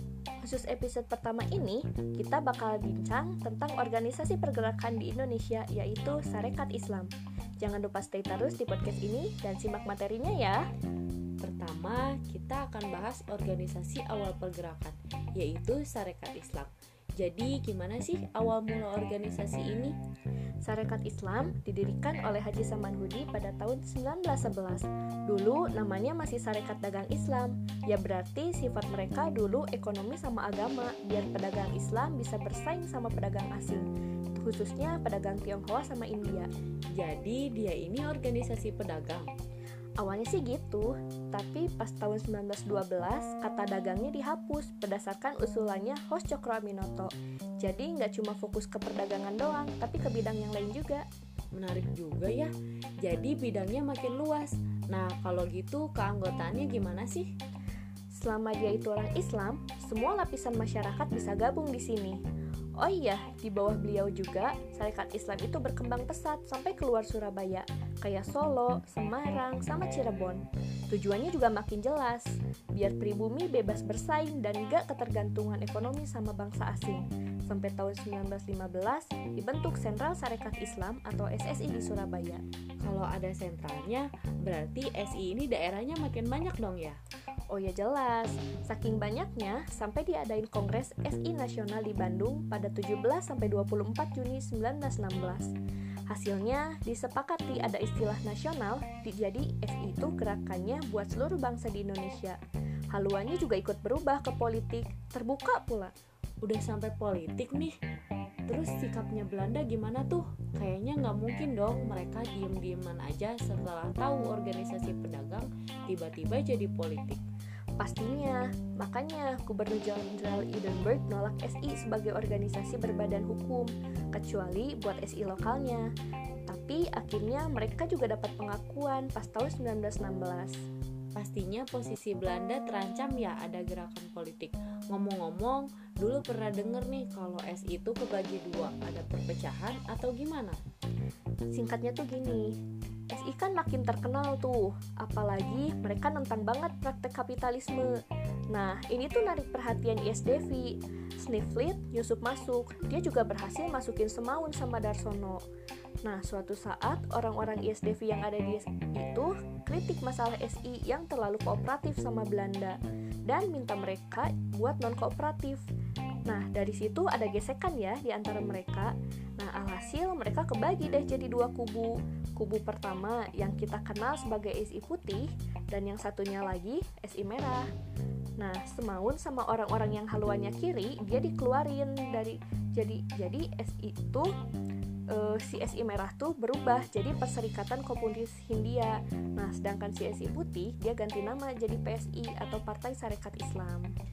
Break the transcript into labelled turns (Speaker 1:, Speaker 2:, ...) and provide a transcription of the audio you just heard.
Speaker 1: Khusus episode pertama ini, kita bakal bincang tentang organisasi pergerakan di Indonesia yaitu Sarekat Islam. Jangan lupa stay terus di podcast ini dan simak materinya ya.
Speaker 2: Pertama, kita akan bahas organisasi awal pergerakan, yaitu Sarekat Islam. Jadi, gimana sih awal mula organisasi ini?
Speaker 1: Sarekat Islam didirikan oleh Haji Samanhudi pada tahun 1911. Dulu namanya masih Sarekat Dagang Islam. Ya berarti sifat mereka dulu ekonomi sama agama, biar pedagang Islam bisa bersaing sama pedagang asing khususnya pedagang Tionghoa sama India.
Speaker 2: Jadi dia ini organisasi pedagang.
Speaker 1: Awalnya sih gitu, tapi pas tahun 1912 kata dagangnya dihapus berdasarkan usulannya Hos Cokro Aminoto. Jadi nggak cuma fokus ke perdagangan doang, tapi ke bidang yang lain juga.
Speaker 2: Menarik juga ya, jadi bidangnya makin luas. Nah kalau gitu keanggotaannya gimana sih?
Speaker 1: Selama dia itu orang Islam, semua lapisan masyarakat bisa gabung di sini. Oh iya, di bawah beliau juga, Sarekat Islam itu berkembang pesat sampai keluar Surabaya, kayak Solo, Semarang, sama Cirebon. Tujuannya juga makin jelas, biar pribumi bebas bersaing dan gak ketergantungan ekonomi sama bangsa asing. Sampai tahun 1915, dibentuk Sentral Sarekat Islam atau SSI di Surabaya.
Speaker 2: Kalau ada sentralnya, berarti SI ini daerahnya makin banyak dong ya?
Speaker 1: Oh ya jelas, saking banyaknya sampai diadain Kongres SI Nasional di Bandung pada 17 sampai 24 Juni 1916. Hasilnya disepakati ada istilah nasional, jadi SI itu gerakannya buat seluruh bangsa di Indonesia. Haluannya juga ikut berubah ke politik, terbuka pula.
Speaker 2: Udah sampai politik nih, Terus sikapnya Belanda gimana tuh? Kayaknya nggak mungkin dong mereka diem-dieman aja setelah tahu organisasi pedagang tiba-tiba jadi politik.
Speaker 1: Pastinya, makanya Gubernur Jenderal Edinburgh nolak SI sebagai organisasi berbadan hukum, kecuali buat SI lokalnya. Tapi akhirnya mereka juga dapat pengakuan pas tahun 1916.
Speaker 2: Pastinya posisi Belanda terancam ya ada gerakan politik. Ngomong-ngomong, dulu pernah denger nih kalau SI itu kebagi dua, ada perpecahan atau gimana?
Speaker 1: Singkatnya tuh gini, SI kan makin terkenal tuh, apalagi mereka nentang banget praktek kapitalisme. Nah, ini tuh narik perhatian ISDV. Sniflit Yusuf masuk, dia juga berhasil masukin Semaun sama Darsono. Nah, suatu saat orang-orang ISDV yang ada di itu kritik masalah SI yang terlalu kooperatif sama Belanda dan minta mereka buat non-kooperatif. Nah, dari situ ada gesekan ya di antara mereka. Nah, alhasil mereka kebagi deh jadi dua kubu kubu pertama yang kita kenal sebagai SI putih dan yang satunya lagi SI merah. Nah, Semaun sama orang-orang yang haluannya kiri dia dikeluarin dari jadi jadi SI itu si SI merah tuh berubah jadi Perserikatan Komunis Hindia. Nah, sedangkan si SI putih dia ganti nama jadi PSI atau Partai Sarekat Islam.